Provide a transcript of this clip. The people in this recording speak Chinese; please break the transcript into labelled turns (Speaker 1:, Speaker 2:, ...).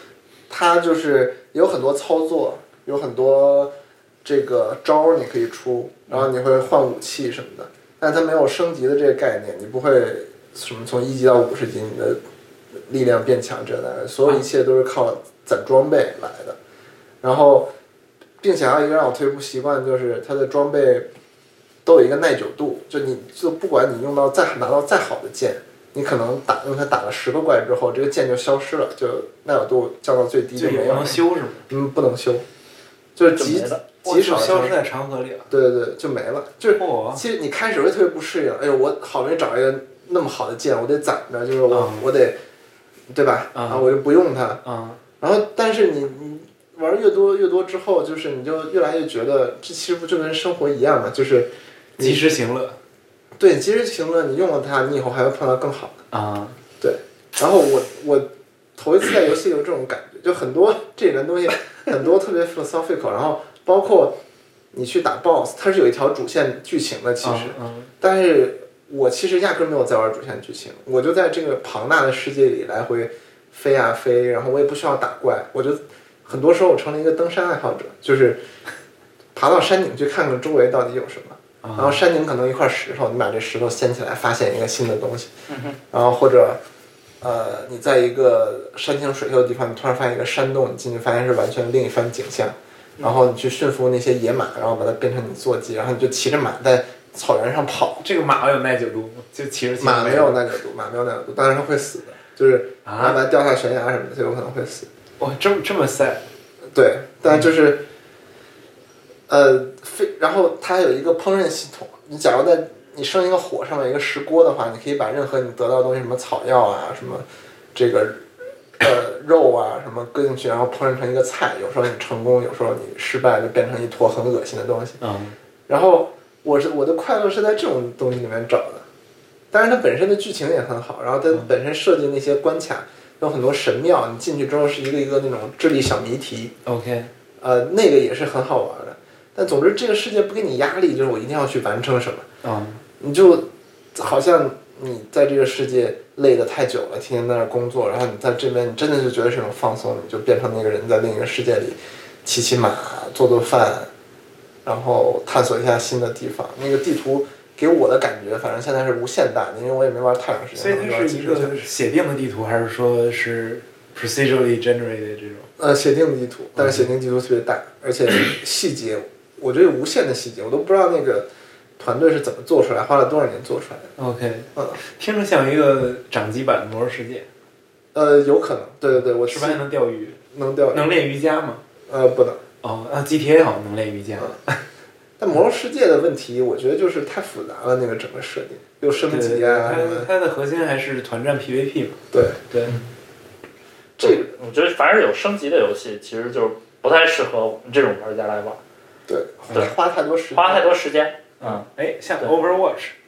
Speaker 1: 它就是有很多操作，有很多这个招儿你可以出，然后你会换武器什么的，但它没有升级的这个概念，你不会什么从一级到五十级你的力量变强这那的，所有一切都是靠攒装备来的。然后，并且还有一个让我特别不习惯，就是它的装备都有一个耐久度，就你就不管你用到再拿到再好的剑，你可能打用它打了十个怪之后，这个剑就消失了，就耐久度降到最低
Speaker 2: 就
Speaker 1: 没
Speaker 2: 也
Speaker 1: 有
Speaker 2: 能，修是吗？
Speaker 1: 嗯，不能修，就是
Speaker 3: 就
Speaker 1: 极
Speaker 3: 没了
Speaker 1: 极少
Speaker 2: 我就消
Speaker 1: 才
Speaker 2: 失在长河里了。
Speaker 1: 对对对，就没了。就是
Speaker 2: 哦
Speaker 1: 其实你开始会特别不适应，哎呦，我好不容易找一个那么好的剑，我得攒着，就是我、
Speaker 2: 嗯
Speaker 1: 我得，对吧？
Speaker 2: 嗯
Speaker 1: 啊，我就不用它。
Speaker 2: 啊，
Speaker 1: 然后，但是你你玩越多越多之后，就是你就越来越觉得这其实不就跟生活一样嘛，就是
Speaker 2: 及时行乐
Speaker 1: 对，其实行了，你用了它，你以后还会碰到更好的。
Speaker 2: 啊，
Speaker 1: 对，然后我我头一次在游戏里有这种感觉，就很多这里面东西很多特别 philosophical，然后包括你去打 boss，它是有一条主线剧情的，其实，
Speaker 2: 嗯
Speaker 1: 但是我其实压根没有在玩主线剧情，我就在这个庞大的世界里来回飞呀、飞，然后我也不需要打怪，我就很多时候我成了一个登山爱好者，就是爬到山顶去看看周围到底有什么。然后山顶可能一块石头，你把这石头掀起来，发现一个新的东西，然后或者，呃，你在一个山清水秀的地方，你突然发现一个山洞，你进去发现是完全另一番景象，然后你去驯服那些野马，然后把它变成你坐骑，然后你就骑着马在草原上跑，
Speaker 2: 这个马有耐久度吗？就骑着骑着
Speaker 1: 马没有耐久度，马没有耐久度，但是它会死的，就是
Speaker 2: 啊
Speaker 1: 马把它掉下悬崖什么的，就有可能会死。
Speaker 2: 哇，这么这么塞
Speaker 1: 对，但就是，呃，非然后它有一个烹饪系统，你假如在你生一个火上面一个石锅的话，你可以把任何你得到的东西，什么草药啊，什么这个呃肉啊，什么搁进去，然后烹饪成一个菜。有时候你成功，有时候你失败，就变成一坨很恶心的东西。
Speaker 2: 嗯，
Speaker 1: 然后我是我的快乐是在这种东西里面找的，当然它本身的剧情也很好，然后它本身设计那些关卡有很多神庙，你进去之后是一个一个那种智力小谜题，
Speaker 2: OK，
Speaker 1: 呃，那个也是很好玩的。但总之这个世界不给你压力，就是我一定要去完成什么，
Speaker 2: 嗯，
Speaker 1: 你就好像你在这个世界累得太久了，天天在那儿工作，然后你在这边你真的就觉得是一种放松，你就变成那个人在另一个世界里骑骑马、做做饭，然后探索一下新的地方。那个地图给我的感觉，反正现在是无限大的，因为我也没玩太长时间，
Speaker 2: 所以
Speaker 1: 可能
Speaker 2: 它
Speaker 1: 玩
Speaker 2: 是
Speaker 1: 几
Speaker 2: 一
Speaker 1: 十个小时
Speaker 2: 个写定的地图，还是说是 procedurally generated 这种？
Speaker 1: 呃，写定的地图，但
Speaker 3: 嗯
Speaker 1: 是写定地图特别大，而且细节，我觉得有无限的细节，我都不知道那个团队是怎么做出来，花了多少年做出来的。
Speaker 2: OK，
Speaker 1: 嗯，
Speaker 2: 听着像一个掌机版的《魔兽世界
Speaker 1: 呃，有可能，对对对，我》，
Speaker 2: 是不是还能钓鱼？
Speaker 1: 能钓鱼，
Speaker 2: 能练瑜伽吗？
Speaker 1: 呃，不能。
Speaker 2: 哦，啊，GTA 好像能练瑜伽。
Speaker 1: 嗯但魔兽世界的问题，我觉得就是太复杂了，那个整个设定又升级啊什
Speaker 2: 它
Speaker 1: 么，
Speaker 2: 它的核心还是团战 PVP 嘛。
Speaker 1: 对，
Speaker 2: 对，
Speaker 1: 这个
Speaker 3: 我觉得凡是有升级的游戏，其实就是不太适合我们这种玩家来玩，
Speaker 1: 对
Speaker 3: 对
Speaker 1: 花太多时间，
Speaker 3: 花太多时间。嗯，
Speaker 2: 哎，像
Speaker 3: 对
Speaker 2: Overwatch，